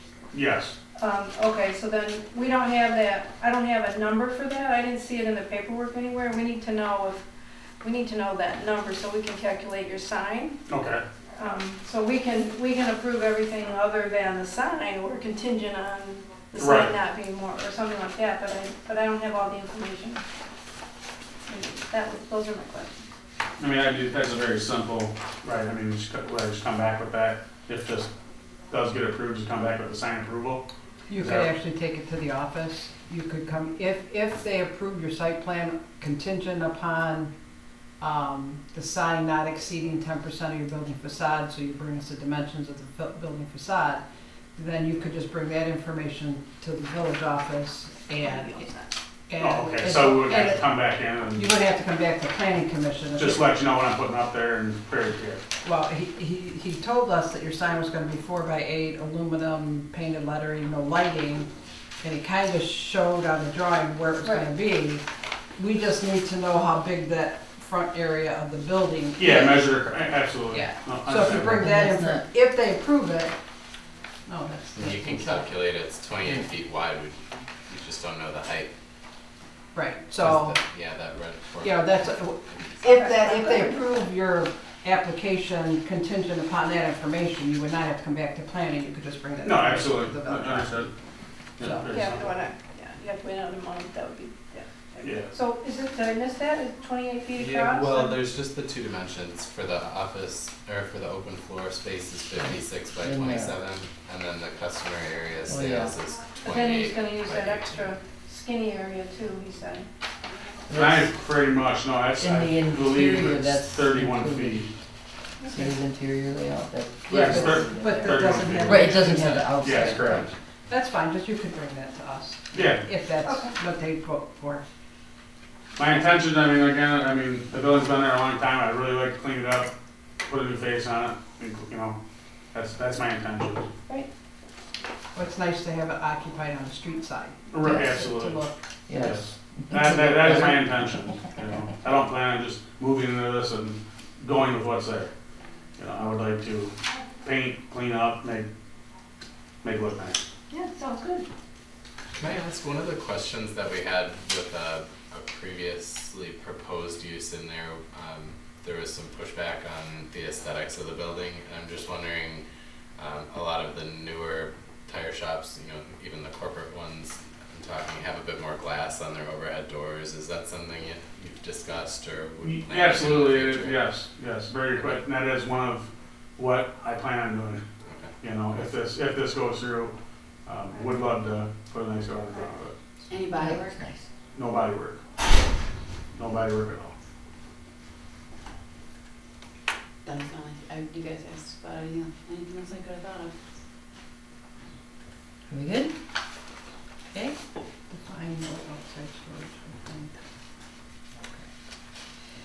Yes, Um, okay, so then we don't have that, I don't have a number for that, I didn't see it in the paperwork anywhere, we need to know if, we need to know that number so we can calculate your sign. okay, Um, so we can, we can approve everything other than the sign or contingent on the sign Right. not being more, or something like that, but I, but I don't have all the information. And That, was- those are my questions. I mean, I do, that's a very simple, right, I mean, just, co- well, just come back with that, if this does get approved, just come back with the sign approval. You could Yeah. actually take it to the office. You could come, if, if they approve your site plan contingent upon um, the sign not exceeding ten percent of your building facade, so you bring us the dimensions of the bu- building facade, then you could just bring that information to the village office and. Oh, okay, and- so we would have to and come back in You and would have to come back to planning commission. just let you know what I'm putting up there and clear it here. Well, he, he, he told us that your sign was gonna be four by eight, aluminum, painted lettering, no lighting, and he kinda showed on the drawing where it was gonna be. We just need to know how big that front area of the building. Yeah, is. measure, a- absolutely. Yeah. No, So if you bring understandable. that That's in, not- if they approve it, no, that's. And You can that's- calculate it, it's twenty-eight Hmm. feet wide, we, you just don't know the height. Right, 'cause so, Oh. the- Yeah, that red. form. you know, that's, if that, if they approve your application contingent upon that information, you would not have to come back to planning, you could just bring that. No, information absolutely, to No, the village office. understood. So- Yeah, very Yeah, if you simple. wanna, yeah, you have to wait another month, that would be, yeah. Yeah. So is it, did I miss that, is it twenty-eight feet Yeah, across? well, there's just the two dimensions, for the office, or for the open floor space is fifty-six by In there. twenty-seven, and then the customer area Oh, yeah. sales is But then he's twenty-eight by gonna use that eighteen. extra skinny area too, he said. And I pretty much, no, that's, In I the believe interior, it's that's thirty-one included. feet. See his interior layout, that. Yeah, It's thir- But that 31 doesn't feet. have. Right, it doesn't have the outside. Yes, correct, That's fine, just you could bring that to us, yeah. if that's Okay. what they vote for. My intention, I mean, again, I mean, the building's been there a long time, I'd really like to clean it up, put a new face on it, and, you know, that's, that's my intention. Well, it's nice to have it occupied on the street side. Right, Yes. To absolutely, look, Yes. That, that, that is my intention, you know, I don't plan on just moving into this and going with what's there. You know, I would like to paint, clean up, make, make it look nice. Yeah, sounds good. Can I ask, one of the questions that we had with a, a previously proposed use in there, um, there was some pushback on the aesthetics of the building, and I'm just wondering, um, a lot of the newer tire shops, you know, even the corporate ones, I'm talking, have a bit more glass on their overhead doors, is that something you- you've discussed or would plan to do in the future? Absolutely, yes, yes, very quick, and that is one of what I plan on doing, Okay. you know, if this, if this goes through, um, would love to put a nice garden around it. Anybody Yeah, work? it's nice. No body work. No body work at all. That was the only, I, you guys asked about anything, anything else I could have thought of. Are we good? define no outside storage.